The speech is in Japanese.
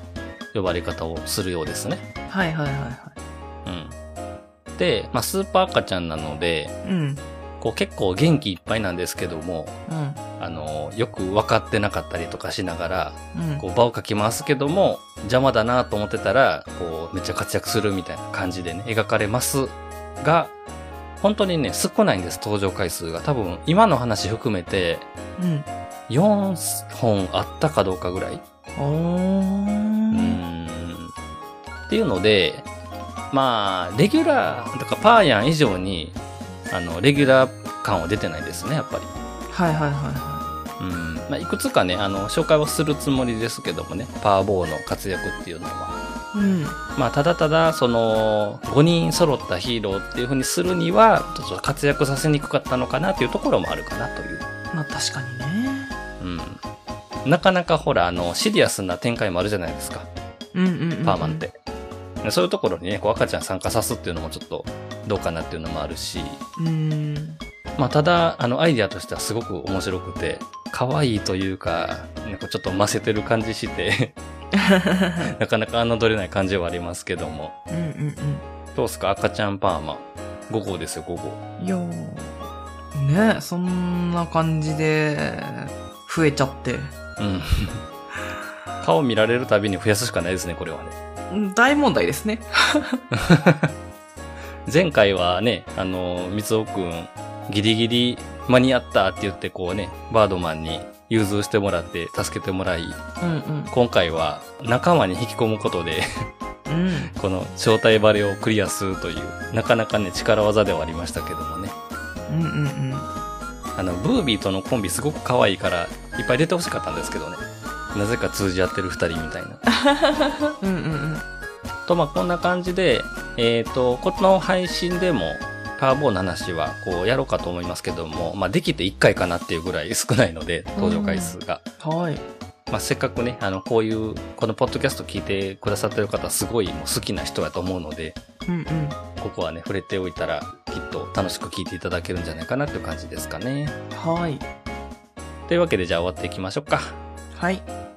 呼ばれ方をするようですね。はいはいはいはうん。で、まあ、スーパー赤ちゃんなので、い。うん。こう結構元気いっぱいなんですけども、うん。あの、よく分かってなかったりとかしながら、うん。こう場をかき回すけども、邪魔だなと思ってたら、こうめっちゃ活躍するみたいな感じでね、描かれますが、本当にね、少ないんです、登場回数が。多分、今の話含めて、うん。 4本あったかどうかぐらいおうー。んっていうので、まあ、レギュラー、だからパーヤン以上に、あの、レギュラー感は出てないですね、やっぱり。はいはいはいはうん。まあ、いくつかね、あの、紹介はするつもりですけどもね、パーボーの活躍っていうのは。い。うん。まあ、ただただ、その、5人揃ったヒーローっていう風にするには、ちょっと活躍させにくかったのかなっていうところもあるかなという。まあ確かにね。うん。なかなかほら、あの、シリアスな展開もあるじゃないですか。うんうん、うん。パーマンっ。て。そういうところにね、こう赤ちゃん参加さすっていうのもちょっとどうかなっていうのもあるし、うん。まあただ、あのアイデアとしてはすごく面白くて、可愛いというか、なんかちょっとませてる感じ して、なかなか侮れない感じはありますけども。うんうんどうすか赤ちゃんパーマン。5号ですよ、5号。うん。いやーねそんな感じで、増えちゃって。うん。顔見られるたびに増やすしかないですね、これはね。うん大問題ですね。前回はね、あの、三尾くん、ギリギリ間に合ったって言って、こうね、バードマンに融通してもらって、助けてもらい、うんうん。今回は仲間に引き込むことで、 うん。この正体バレをクリアするという、なかなかね、力技ではありましたけどもね。うんうんうん。あの、ブービーとのコンビすごく可愛いから、いっぱい出てほしかったんですけどね。なぜか通じ合ってる二人みたいな。うんうんうん。とまあこんな感じで、えー、とこの配信でもパワーボーの話はこうやろうかと思いますけども、まあ、できて1回かなっていうぐらい 少ないので登場回数が、はい。まあ、せっかくねあのこういうこのポッドキャスト聞いてくださってる方すごいもう好きな人やと思うのでうんうん。ここはね触れておいたらきっと楽しく聞いていただけるんじゃないかなっていう感じですかねはい。というわけでじゃあ終わっていきましょうかはい。